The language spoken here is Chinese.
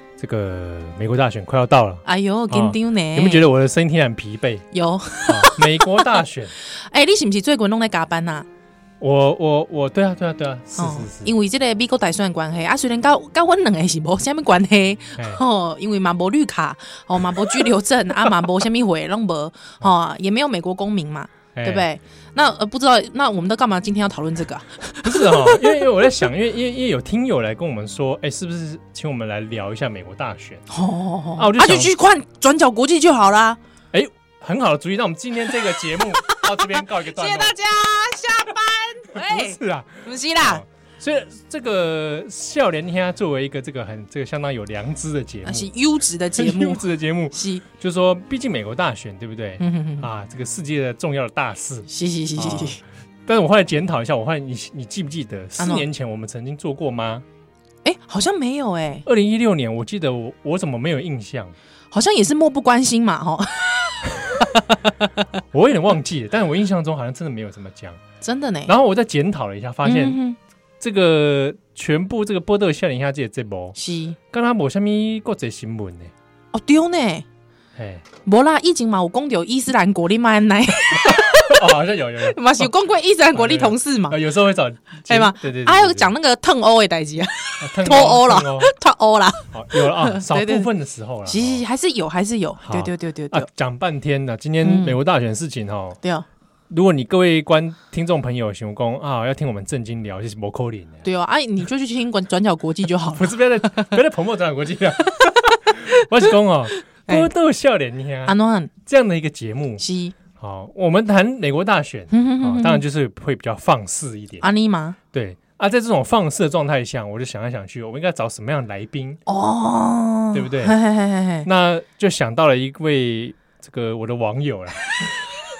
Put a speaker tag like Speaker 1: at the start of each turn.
Speaker 1: 这个美国大选快要到了，
Speaker 2: 哎呦，紧张呢！
Speaker 1: 哦有没有觉得我的声音听起来很疲 惫？
Speaker 2: 有？
Speaker 1: 啊美国大选，
Speaker 2: 哎，你是不是最近拢在加班呐、啊？
Speaker 1: 我我我，对啊对啊对啊，是
Speaker 2: 哦
Speaker 1: 是是，
Speaker 2: 因为这个美国大选的关系啊，虽然跟跟阮两个是无虾米关系，
Speaker 1: 哎
Speaker 2: 哦，因为嘛无绿卡，哦嘛无居留 证，啊嘛无虾米回拢无，哦，也没有美国公民嘛，
Speaker 1: 哎
Speaker 2: 对不？对？那呃，不知道那我们都干嘛今天要讨论这个、啊？
Speaker 1: 不是哈，因为因为我在想，因为因为因为有听友来跟我们说，哎，是不是请我们来聊一下美国大选？
Speaker 2: 哦，
Speaker 1: 啊我就
Speaker 2: 啊就
Speaker 1: 想
Speaker 2: 去看转角国际就好啦。
Speaker 1: 哎，很好的主意，那我们今天这个节目到这边告一个
Speaker 2: 谢
Speaker 1: 段
Speaker 2: 谢
Speaker 1: 落
Speaker 2: 大。家，下班。
Speaker 1: 不
Speaker 2: 哎，
Speaker 1: 是啊，
Speaker 2: 不是啦，
Speaker 1: 所以这个笑脸兄啊作为一个这个很这个相当有良知的节目
Speaker 2: 那，啊是优质的节
Speaker 1: 优
Speaker 2: 目，
Speaker 1: 质的节目，
Speaker 2: 是，
Speaker 1: 就是说，毕竟美国大选，对不对？
Speaker 2: 嗯哼哼哦哼，
Speaker 1: 啊，这个世界的重要的大事。
Speaker 2: 是是是是是。
Speaker 1: 但是我后来检讨一下，我后来你你记不记得四
Speaker 2: 喏
Speaker 1: 年前我们曾经做过吗？
Speaker 2: 哎、好像没有哎、
Speaker 1: 二零一六年，我记得我我怎么没有印象？
Speaker 2: 好像也是漠不关心嘛，哈，
Speaker 1: 我有点忘记了，但是我印象中好像真的没有怎么讲。
Speaker 2: 真的呢。
Speaker 1: 然后我再检讨了一下，发
Speaker 2: 嗯
Speaker 1: 现
Speaker 2: 哼
Speaker 1: 这个全部这个波特笑脸下这个节目，
Speaker 2: 是
Speaker 1: 刚刚没什么国际新闻呢。
Speaker 2: 哦丢呢，
Speaker 1: 哎，
Speaker 2: 无啦，疫情嘛，有讲到伊斯兰国你妈安奈，
Speaker 1: 哦，好像有有有，
Speaker 2: 嘛是有讲过伊斯兰国你同事嘛
Speaker 1: 呃，有时候会找
Speaker 2: 对吗
Speaker 1: 对对，
Speaker 2: 啊还有讲那个脱欧的代志啊，
Speaker 1: 脱
Speaker 2: 脱欧了脱欧啦，
Speaker 1: 好有了啊，少
Speaker 2: 对对
Speaker 1: 部分的时候了。
Speaker 2: 是是是还是有还是有，
Speaker 1: 好
Speaker 2: 对对对对
Speaker 1: 啊
Speaker 2: 对，
Speaker 1: 讲半天呢，今天
Speaker 2: 嗯
Speaker 1: 美国大选事情哦，
Speaker 2: 对哦
Speaker 1: 如果你各位观听众朋友想讲啊，要听我们正经聊，就是摩扣脸的，
Speaker 2: 对哦，哎你就去听转转角国际就好了
Speaker 1: 不是不要再不要再捧墨转国际了。 我是讲哦，
Speaker 2: 哎
Speaker 1: 波豆笑脸你
Speaker 2: 啊
Speaker 1: 看
Speaker 2: 暖
Speaker 1: 这样的一个节目，
Speaker 2: 是，
Speaker 1: 好，我们谈美国大选，
Speaker 2: 哼哼哼
Speaker 1: 啊，
Speaker 2: 哼
Speaker 1: 当然就是会比较放肆一点，
Speaker 2: 嗯安妮嘛，
Speaker 1: 对啊，在这种放肆的状态下，我就想来想去，我应该找什么样的来宾？
Speaker 2: 哦，
Speaker 1: 对不对
Speaker 2: 嘿嘿嘿嘿 嘿，
Speaker 1: 那就想到了一位这个我的网友 啦，